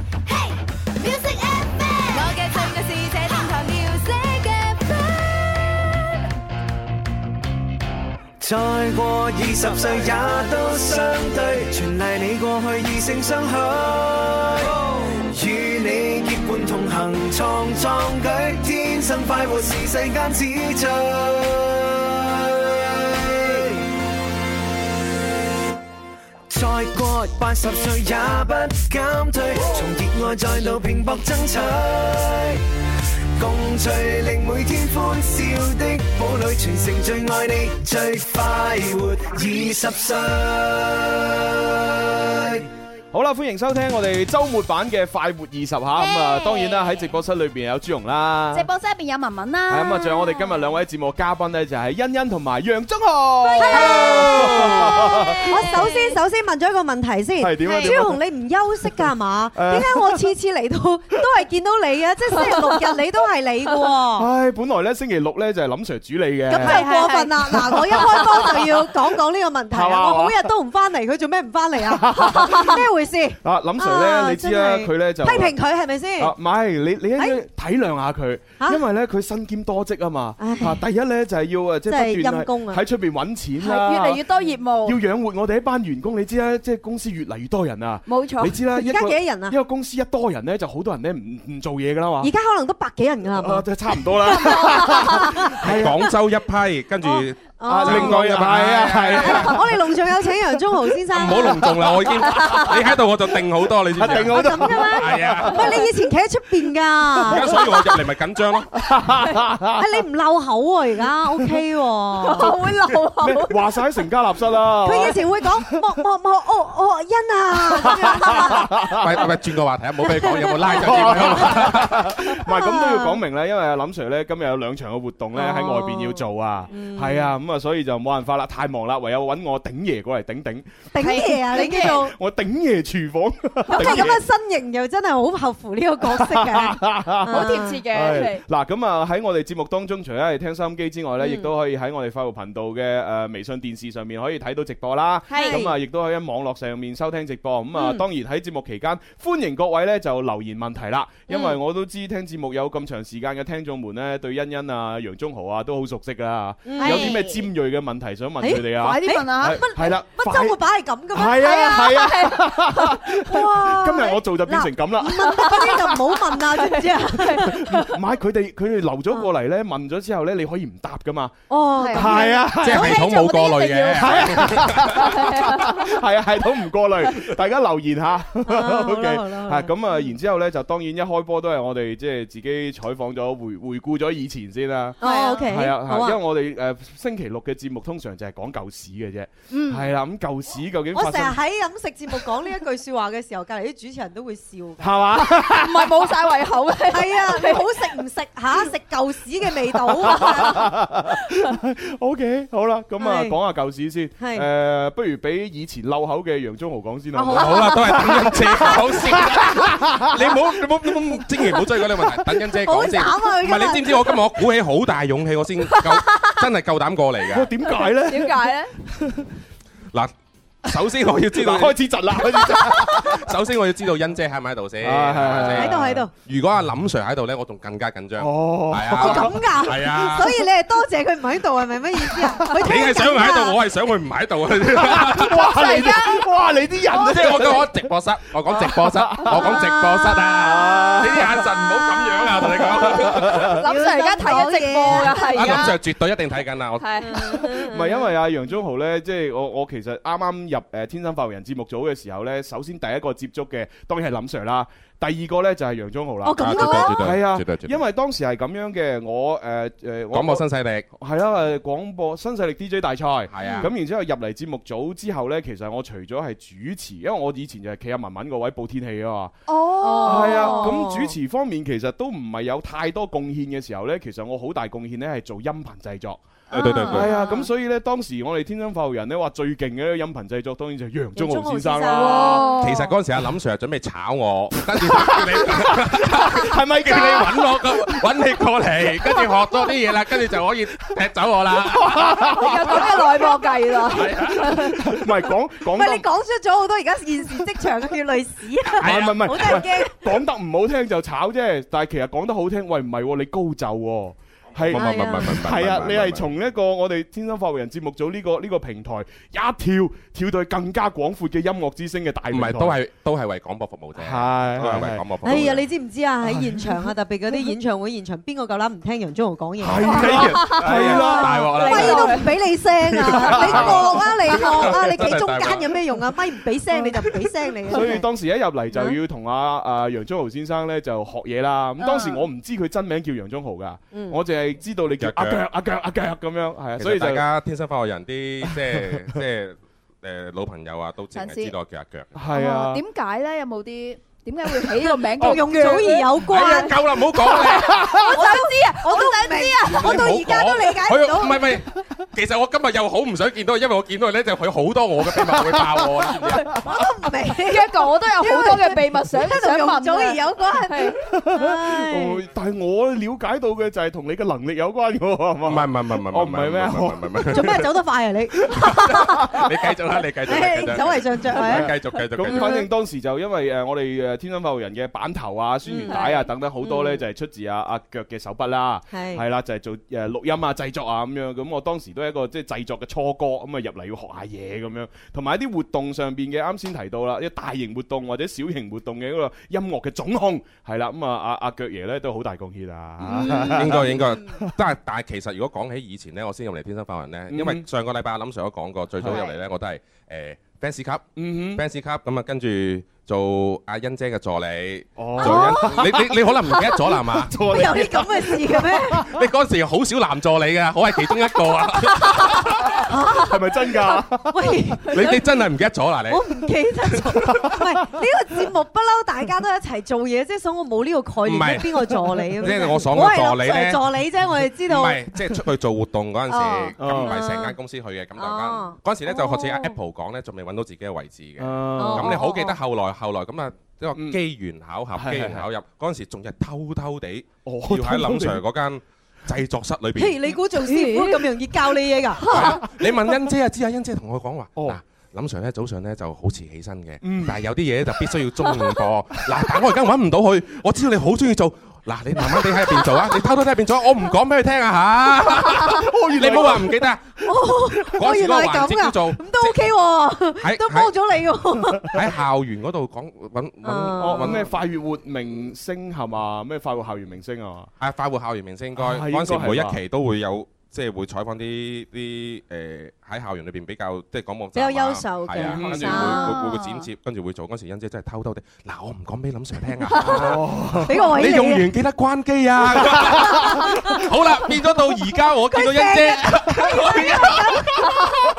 再過二十歲也都相對，全賴你過去異性相許，與你結伴同行創壯舉，天生快活是世間之最。再過八十歲也不減退，從熱愛再度拼搏爭取。共聚令每天歡笑的堡壘，全城最愛你，最快活二十歲。好啦，歡迎收聽我哋周末版嘅快活二十吓，咁啊 Yeah 當然啦喺直播室裏邊有朱容啦，直播室入邊有文文係咁啦，啊仲有我哋今日兩位節目嘉賓咧就係欣欣同埋楊宗豪。我首先首先問咗一個問題先，係點啊朱點啊紅你唔休息㗎係嘛？ 誒點解我次次嚟到都係見到你啊？即係星 期六日你都係你嘅喎。唉，本來咧星期六咧就係林 Sir 主理嘅，咁就過分啦！嗱，我一開波就要講講呢個問題係嘛啊！我好日都唔翻嚟，佢做咩唔翻 嚟啊？咩回事？啊林 Sir 咧，啊你知啦，真係佢咧就批評佢係咪先？啊，唔係你你應該哎體諒下佢，嚇因為咧佢身兼多職啊嘛。唉啊，第一咧就係要誒，即係不真係斷陰公啊喺出邊揾錢啦，係越嚟越多業要務，養活我哋一班員工。你知啦，即係公司越嚟越多人啊。冇你錯，知啦，而一家幾個多人啊一？個公司一多人咧，就好多人咧唔唔做嘢噶啦嘛而。家可能都百幾人㗎啦係啊，嘛？就差唔多 啦。廣州一批，跟住哦 Ờ. 另外又係啊，係啊，哎我哋隆重有請楊宗豪先生。唔好隆重啦，我已經你喺度我就定好多，你知唔知啊？定好咁多。嘅咩？係啊，喂，你以前企喺出邊而 㗎家？所以我入嚟咪緊張咯。啊，你唔漏口喎，而家 OK 喎。我會流口你話晒喺成家立室啦。佢以前會講莫莫莫哦哦欣啊咁 樣，喂喂喂，轉個話題啊，唔好俾佢講，有冇拉就點唔係咁都要講明咧，因為阿林 Sir 咧今日有兩場嘅活動咧喺外邊要做啊，係啊，咁啊所以就冇辦法啦，太忙啦，唯有揾我頂爺過嚟頂頂， 頂爺啊，你叫做我頂爺廚房，咁你咁嘅身形又真係好合乎呢個角色 嘅，好好貼切嘅，嗱咁啊喺我哋節目當中，除咗係聽收音機之外咧，亦都可以喺我哋快活頻道嘅誒微信電視上面可以睇到直播啦。係咁啊，亦都可以喺網絡上面收聽直播。咁啊，當然喺節目期間，歡迎各位咧就留言問題啦。因為我都知聽節目有咁長時間嘅聽眾們咧，對欣欣啊、楊宗豪啊都好熟悉㗎啦。嗯有啲咩尖鋭嘅問題想問佢哋啊快？啲問下係，係啦，乜周末版係咁嘅 咩？係啊係啊，哇！今日我做就變成咁啦。問得嗰啲就唔好問啦，知唔 知啊？唔係佢哋佢哋留咗過嚟咧，問咗之後咧，你可以唔答㗎嘛？哦，係係啊。樣？即係系統冇過濾嘅。 係啊，系統唔過 濾，大家留言下。 啊 O 好 K，啦好啦好啦係咁啊，然之後咧就當然一開波都係我哋即係自己採訪咗，回回顧咗以前先啦。哦，OK，係啊，好係因啊，為我哋誒星期六嘅節目通常就係講舊史嘅啫。係啦，咁舊史究竟嗯我發成日生喺飲食節目講呢一句説話嘅時候，隔離啲主持人都會笑 㗎。 係嘛？唔係冇晒胃口嘅，係啊，你好食唔食 嚇？食舊屎嘅味道啊！ O K，好啦，咁啊，係講下舊史先。係誒，不如俾以前漏口嘅楊宗豪講先啦。好啊好啦，都係等欣姐講先啦。你唔好你唔好你唔好，千祈唔好追究呢個問題，等欣姐講先。好慘啊佢唔今日係你知唔知我今日我鼓起好大勇氣，我先夠真係夠膽過嚟哇㗎。 點解 咧？點解咧？嗱，首先我要知道嗱，，開始窒啦，開始 窒。首先我要知道欣姐喺唔喺度先。啊係係係喺度喺度，如果阿林 Sir 喺度咧，我仲更加緊張。哦，係我啊，咁㗎。係啊。所以你係多謝佢唔喺度係咪乜意思啊？佢你係想佢喺度，我係想佢唔喺度 啊！哇你啲哇你啲 人啊即係我講直播室，我講直播室，我講直播室啊！你啲眼神唔好咁樣啊！同你講，林 Sir 而家睇緊直播㗎，係阿而林家 Sir 絕對一定睇緊啊啦！我係唔係嗯因為阿楊宗豪咧，即係我我其實啱啱入誒《天生發育人》節目組嘅時候咧，首先第一個接觸嘅當然係林 Sir 啦，第二個咧就係楊宗豪啦。哦咁嘅絕咩？對係啊絕對絕，對因為當時係咁樣嘅，我誒誒廣播新勢力係啦，誒廣播新勢力 DJ 大賽，係啊咁然之後入嚟節目組之後呢，其實我除咗係主持，因為我以前就係企阿文文個位報天氣啊嘛，哦係啊，咁主持方面其實都唔係有太多貢獻嘅時候呢，其實我好大貢獻呢係做音頻製作，誒對對對係啊，咁所以呢，當時我哋天生發育人呢話最勁嘅音頻製作當然就係楊宗豪先生啦，哦其實嗰陣時阿林 Sir 準備炒我，跟住叫你係咪叫你揾我咁揾你過嚟，跟住學多啲嘢啦，跟住就可以踢走我啦。有咁嘅內幕計啦， 唔係講唔講係你得講出咗好多而家現時職場嘅血淚史啊！唔係唔係唔係好得人驚。講得唔好聽就炒啫，但係其實講得好聽，喂唔係喎，你高就喎。係唔唔唔唔唔，係啊，你係從一個我哋天生發育人節目組呢個呢個平台一跳跳到去更加廣闊嘅音樂之星嘅大唔平台，係都係都係為廣播服務啫，係都係為係廣播服務啫。哎呀，你知唔知啊？喺現場啊，特別嗰啲演唱會現場，邊個夠膽唔聽楊宗豪講嘢？係啊係啦，大鑊咪啦！都唔俾你聲 啊！你惡啊，你惡啊，你企中間有咩用啊？咪唔 俾聲你就唔俾聲你啊！所以當時一入嚟就要同阿阿楊宗豪先生咧就學嘢啦。咁當時我唔知佢真名叫楊宗豪噶，我淨係知道你叫阿腳阿腳阿腳咁樣，係啊，其所以實就大家天生發學人啲，即係即係誒老朋友啊，都淨陳係思知道腳啊腳。係啊。哦點解咧？有冇啲點解會起個名叫同容祖兒有關，夠啦，唔好講啦，我想知啊，我都唔明，我到而家都理解佢唔唔到。係唔係，其實我今日又好唔想見到佢，因為我見到佢咧就佢好多我嘅秘密會爆我啦。我都 唔明，一個我都有好多嘅秘密想 同想容祖兒問啊。有關。唉哦但係我了解到嘅就係同你嘅能力有關嘅喎，係唔嘛？係唔係唔係唔係哦唔係咩唔係唔係唔係，做咩走得快啊你？你繼續啦，你繼續啦，唉繼續走為上着啊！繼續繼續繼咁續。反正當時就因為呃誒我哋誒天生發育人嘅版頭啊、宣傳帶啊等等好多咧，嗯就係出自阿阿腳嘅手筆啦，係係啦，就係做誒錄音啊、製作啊咁樣。咁我當時都係一個即係製作嘅初哥，咁啊入嚟要學下嘢咁樣，同埋一啲活動上邊嘅，啱先提到啦，一大型活動或者小型活動嘅嗰個音樂嘅總控係啦，咁啊阿阿腳爺咧都好大貢獻啊！ 應該應該，但係但係其實如果講起以前咧，我先入嚟天生發人咧，因為嗯上個禮拜阿林 Sir 都講過，最早入嚟咧我都係誒 fans 級 fans 嗯哼，級咁啊，跟住做阿欣姐嘅助理，哦，做欣你你你可能唔記得咗啦係嘛？助理有啲咁嘅事嘅咩？你嗰時好少男助理㗎，我係其中一個啊！係咪真㗎？喂！你你真係唔記得咗啦你我。唔記得咗，唔係呢個節目不嬲，大家都一齊做嘢，即係所以我冇呢個概唔係念，邊個助理啊？即係我所我講係嘅助理諗咧住，助理啫，我哋知道唔。係即係出去做活動嗰陣時，哦咁唔係成間公司去嘅，咁就哦間嗰陣時咧就學似阿哦 Apple 講咧，仲未揾到自己嘅位置嘅。哦咁你好記得後來後來咁啊，一個嗯機緣巧合，係哦機緣係巧合嗰陣時仲係偷偷地我要喺林 Sir 嗰間製作室裏譬邊。如你估做師傅咁容易教你嘢㗎？你問欣姐啊，知啊，欣姐同我講話哦嗱。林 Sir 咧早上咧就好遲起身嘅，嗯但係有啲嘢就必須要中午過。 嗱，但我而家揾唔到佢，我知道你好中意做，嗱你慢慢地喺入邊 做啊，你偷偷地喺入邊做啊，我唔講俾佢聽啊嚇。哦你唔好話唔記得啊，嗰我時嗰原個來係環咁節叫㗎，做咁都 OK 喎，喺都幫咗你喎。喺校園嗰度講揾揾哦，啊揾咩快活活明星係嘛？咩快活校園明星啊嘛？啊快活校園明星應該啊應該嗰陣時係每吧一期都會有。即係會採訪啲啲誒喺校園裏邊比較即係講網比較優秀嘅係啊，跟學住生會會會會剪接，跟住會做嗰時欣姐真係偷偷地嗱，我唔講俾林 Sir 聽啊，俾個位你用你啊，完記得關 機啊。好啦，變咗到而家我見到欣姐，